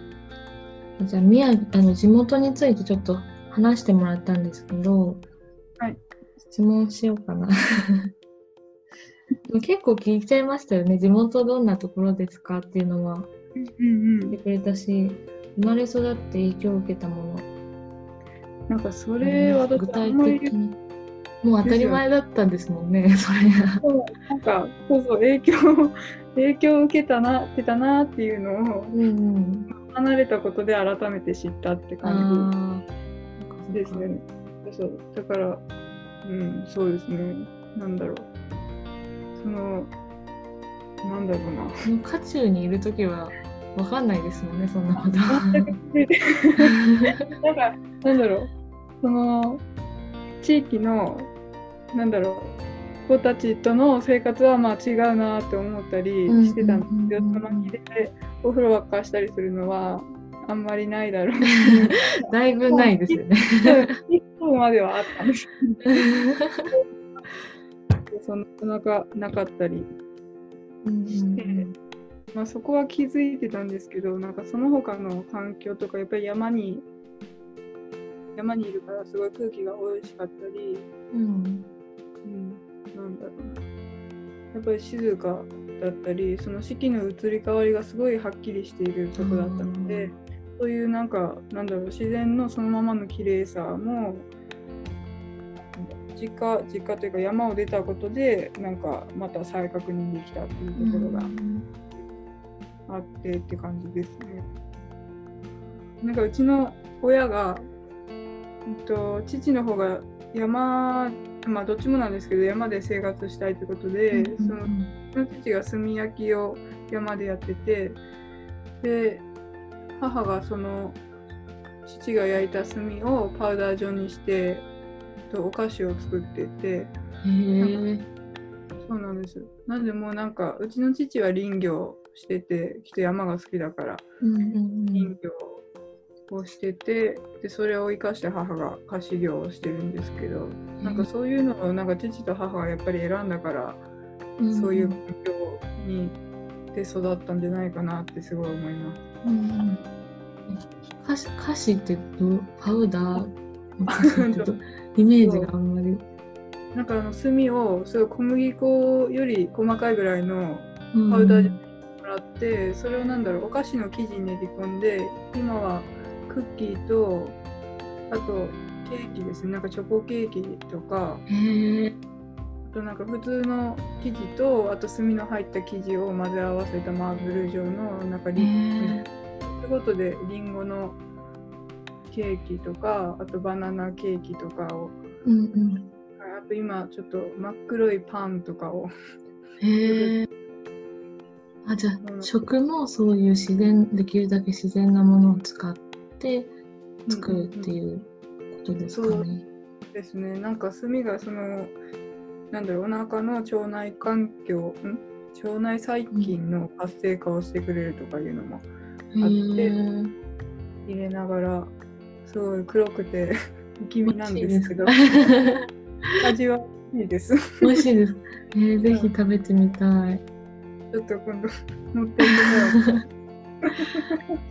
じゃあ宮城あの地元についてちょっと話してもらったんですけど、はい、質問しようかな。結構聞いちゃいましたよね。地元どんなところですかっていうのは。言ってくれたし、生まれ育って影響を受けたもの。なんかそれは具体的にもう当たり前だったんですもんね、それが。なんかそうそう影響 影響を受けたなってたなっていうのを、うんうん、離れたことで改めて知ったって感じですね。そうだから、うん、そうですね。なんだろう。その、なんだろうな。その渦中にいるときは分かんないですもんね、そんなこと。なんか、なんだろう。その、地域の、なんだろう。子たちとの生活はまあ違うなって思ったりしてたんですよ。その日でお風呂ばっかしたりするのはあんまりないだろう だいぶないですよね。一個まではあったんです そなかなかなかったりして、まあ、そこは気づいてたんですけどなんかその他の環境とかやっぱり山に山にいるからすごい空気が美味しかったり、うん、うん、なんだろうなやっぱり静かだったりその四季の移り変わりがすごいはっきりしているとこだったので、そういうなんかなんだろう自然のそのままの綺麗さも実家実家というか山を出たことでなんかまた再確認できたっていうところがあってって感じですね。なんかうちの親が、えっと、父の方が山まあどっちもなんですけど山で生活したいということで、そのの父が炭焼きを山でやっててで母がその父が焼いた炭をパウダー状にしてとお菓子を作っててそうなんです。なんでもうなんかうちの父は林業しててきっと山が好きだから、林業をしててでそれを生かして母が菓子業をしてるんですけど、なんかそういうのをなんか父と母がやっぱり選んだから、そういう環境にで育ったんじゃないかなってすごい思います。うん。歌詞歌詞ってどパウダー イメージがあんまり。なんかあの炭をすごい小麦粉より細かいぐらいのパウダーでもらって、うん、それをなんだろうお菓子の生地に練り込んで今はクッキーとあとケーキですね。なんかチョコケーキとか。あとなんか普通の生地とあと炭の入った生地を混ぜ合わせたマーブル状のなんかリップいうことでりんごのケーキとかあとバナナケーキとかを、うんうん、あと今ちょっと真っ黒いパンとかを。へえあじゃあ食もそういう自然できるだけ自然なものを使って作るっていうことですかね、うんうん、そうですね。なんか炭がそのなんだろうお腹の腸内環境ん？腸内細菌の活性化をしてくれるとかいうのも、うんあって入れながらすごい黒くて 不気味なんですけど。味はいいです。美味しいです、えー、ぜひ食べてみたい。ちょっと今度持っていって